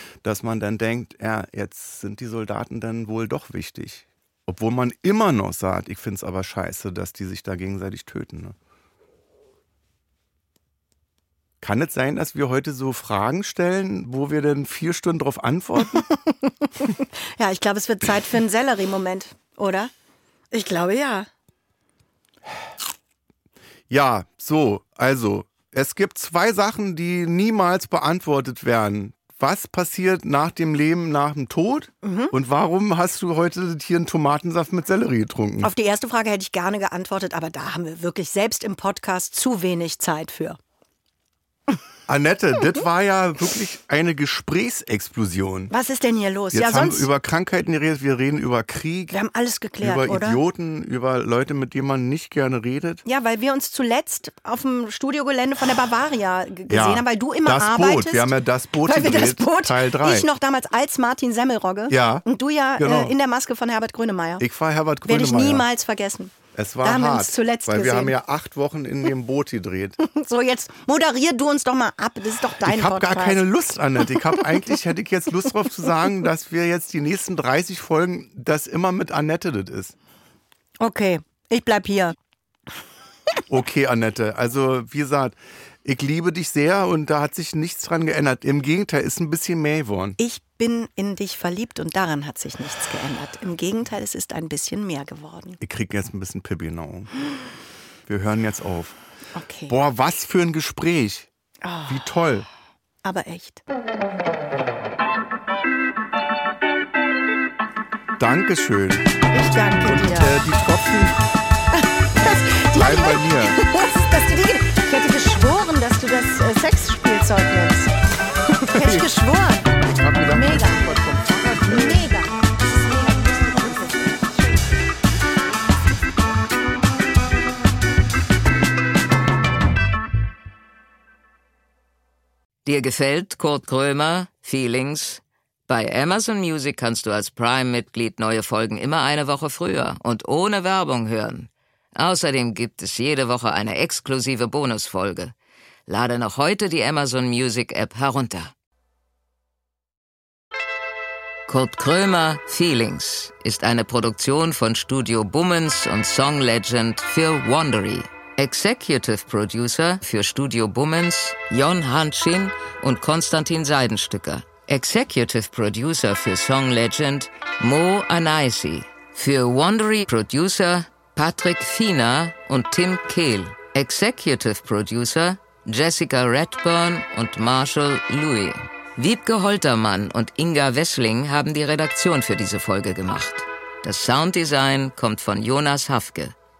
dass man dann denkt, ja, jetzt sind die Soldaten dann wohl doch wichtig. Obwohl man immer noch sagt, ich finde es aber scheiße, dass die sich da gegenseitig töten. Ne? Kann es sein, dass wir heute so Fragen stellen, wo wir dann vier Stunden drauf antworten? Ja, ich glaube, es wird Zeit für einen Sellerie-Moment, oder? Ich glaube ja. Ja, so, also, es gibt zwei Sachen, die niemals beantwortet werden. Was passiert nach dem Leben, nach dem Tod? Mhm. Und warum hast du heute hier einen Tomatensaft mit Sellerie getrunken? Auf die erste Frage hätte ich gerne geantwortet, aber da haben wir wirklich selbst im Podcast zu wenig Zeit für. Annette, Oh. das war ja wirklich eine Gesprächsexplosion. Was ist denn hier los? Jetzt ja, haben sonst. wir über Krankheiten geredet, wir reden über Krieg, wir haben alles geklärt, über oder? Idioten, über Leute, mit denen man nicht gerne redet. Ja, weil wir uns zuletzt auf dem Studiogelände von der Bavaria g- gesehen Ja, haben, weil du immer das Boot. arbeitest. Wir haben ja das Boot Weil wir das gedreht, Boot, Teil drei. ich noch damals als Martin Semmelrogge Ja, und du ja genau. äh, in der Maske von Herbert Grönemeyer. Ich war Herbert Werde ich Grönemeyer. niemals vergessen. es war da haben wir hart, uns zuletzt weil gesehen. wir haben ja acht Wochen in dem Boot gedreht. so, jetzt moderier du uns doch mal ab. Das ist doch dein Ich habe Podcast. gar keine Lust, Annette. Ich habe eigentlich, hätte ich jetzt Lust drauf zu sagen, dass wir jetzt die nächsten 30 Folgen, das immer mit Annette das ist. Okay, ich bleib hier. Okay, Annette. Also, wie gesagt, ich liebe dich sehr und da hat sich nichts dran geändert. Im Gegenteil, ist ein bisschen mehr geworden. Ich bin in dich verliebt und daran hat sich nichts geändert. Im Gegenteil, es ist ein bisschen mehr geworden. Ich kriege jetzt ein bisschen Pippi in den Augen. Wir hören jetzt auf. Okay. Boah, was für ein Gespräch. Ah. Wie toll. Aber echt. Dankeschön. Und Ich danke äh, dir. die Tropfen Die bleiben bei haben- mir. Was? Dass du die, ich hätte geschworen, dass du das äh, Sexspielzeug nimmst. hätte ich geschworen. Ich habe gedacht, Mega. das kommt vom Fahrrad. Mega. Das ist mega. Dir gefällt Kurt Krömer, Feelings? Bei Amazon Music kannst du als Prime-Mitglied neue Folgen immer eine Woche früher und ohne Werbung hören. Außerdem gibt es jede Woche eine exklusive Bonusfolge. Lade noch heute die Amazon Music App herunter. Kurt Krömer Feelings ist eine Produktion von Studio Bummens und Song Legend für Wandery. Executive Producer für Studio Bummens Jon Hanschin und Konstantin Seidenstücker. Executive Producer für Song Legend Mo Anaisi. Für Wandery Producer Patrick Fiener und Tim Kehl. Executive Producer Jessica Redburn und Marshall Louis. Wiebke Holtermann und Inga Wessling haben die Redaktion für diese Folge gemacht. Das Sounddesign kommt von Jonas Hafke.